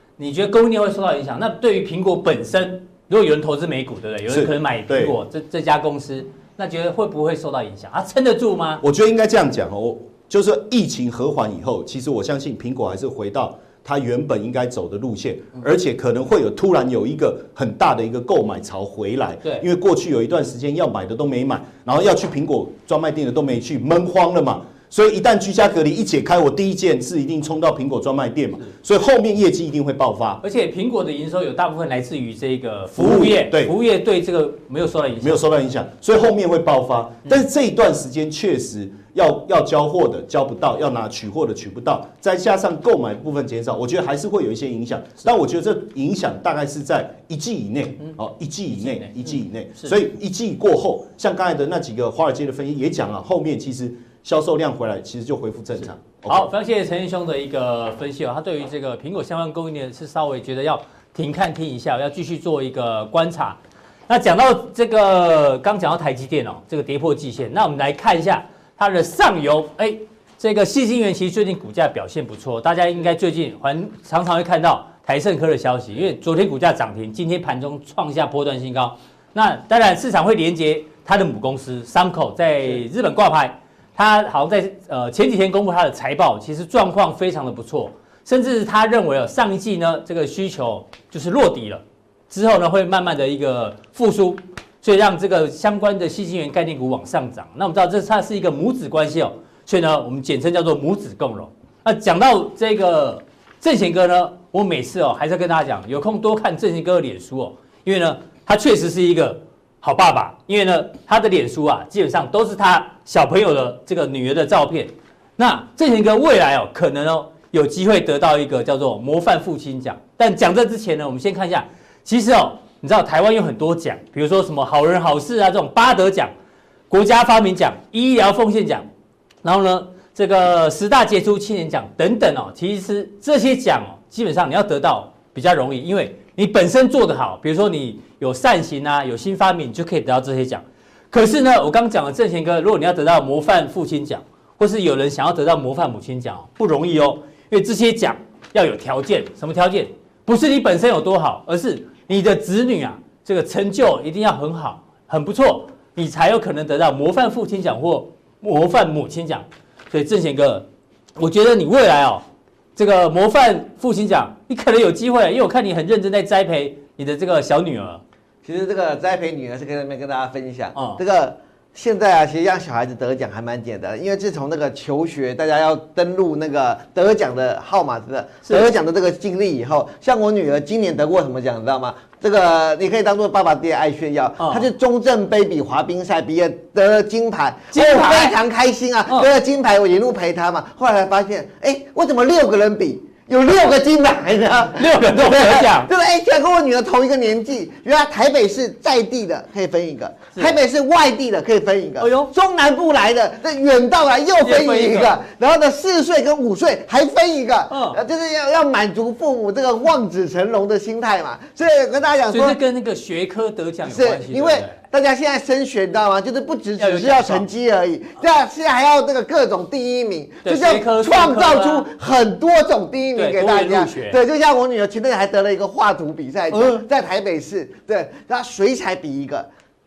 你觉得供应链会受到影响？那对于苹果本身，如果有人投资美股，对不对？有人可能买苹果这这家公司，那觉得会不会受到影响？啊，撑得住吗？我觉得应该这样讲哦，就是疫情和缓以后，其实我相信苹果还是回到。它原本应该走的路线，而且可能会有突然有一个很大的一个购买潮回来。对，因为过去有一段时间要买的都没买，然后要去苹果专卖店的都没去，闷慌了嘛。所以一旦居家隔离一解开，我第一件事一定冲到苹果专卖店嘛。所以后面业绩一定会爆发。而且苹果的营收有大部分来自于这个服务业，对，服务业对这个没有受到影响，没有受到影响，所以后面会爆发。但是这一段时间确实。要要交货的交不到，要拿取货的取不到，再加上购买部分减少，我觉得还是会有一些影响。但我觉得这影响大概是在一季以内，哦，一季以内，一季以内。所以一季过后，像刚才的那几个华尔街的分析也讲了，后面其实销售量回来，其实就恢复正常。好，非常谢谢陈兄的一个分析哦，他对于这个苹果相关供应链是稍微觉得要停看听一下，要继续做一个观察。那讲到这个，刚讲到台积电哦，这个跌破季线，那我们来看一下。它的上游，哎，这个矽晶圆其实最近股价表现不错，大家应该最近还常常会看到台盛科的消息，因为昨天股价涨停，今天盘中创下波段新高。那当然市场会连接它的母公司 Sumco 在日本挂牌，它好像在呃前几天公布它的财报，其实状况非常的不错，甚至他认为哦上一季呢这个需求就是落底了，之后呢会慢慢的一个复苏。所以让这个相关的矽晶圆概念股往上涨。那我们知道这它是一个母子关系哦，所以呢，我们简称叫做母子共荣。那讲到这个正贤哥呢，我每次哦还是跟大家讲，有空多看正贤哥的脸书哦，因为呢，他确实是一个好爸爸。因为呢，他的脸书啊，基本上都是他小朋友的这个女儿的照片。那正贤哥未来哦，可能哦有机会得到一个叫做模范父亲奖。但讲这之前呢，我们先看一下，其实哦。你知道台湾有很多奖，比如说什么好人好事啊，这种八德奖、国家发明奖、医疗奉献奖，然后呢，这个十大杰出青年奖等等哦。其实这些奖哦，基本上你要得到比较容易，因为你本身做得好，比如说你有善行啊，有新发明，你就可以得到这些奖。可是呢，我刚刚讲的正贤哥，如果你要得到模范父亲奖，或是有人想要得到模范母亲奖，不容易哦，因为这些奖要有条件，什么条件？不是你本身有多好，而是你的子女啊，这个成就一定要很好，很不错，你才有可能得到模范父亲奖或模范母亲奖。所以正贤哥，我觉得你未来哦，这个模范父亲奖，你可能有机会，因为我看你很认真在栽培你的这个小女儿。其实这个栽培女儿是跟那边跟大家分享，哦，这个。现在啊，其实让小孩子得奖还蛮简单，因为自从那个求学，大家要登录那个得奖的号码的得奖的这个经历以后，像我女儿今年得过什么奖，你知道吗？这个你可以当做爸爸爹爱炫耀，她是中正杯比滑冰赛毕业得了金牌，金牌？非常开心啊，得了金牌我一路陪她嘛，后来才发现，哎，我怎么六个人比？有六个金牌呢，六个都得奖。对，哎，居然跟我女儿同一个年纪。原来台北是在地的可以分一个，台北是外地的可以分一个。哎呦，中南部来的，那远道来又分一个。然后呢，四岁跟五岁还分一个。嗯，就是要要满足父母这个望子成龙的心态嘛。所以跟大家讲说，所以跟那个学科得奖有关系，因为。大家现在升学，你知道吗？就是不只只是要成绩而已，对啊，现在还要这个各种第一名，就是要创造出很多种第一名给大家。对，就像我女儿前阵子还得了一个画图比赛，在台北市，对，她水彩比一个。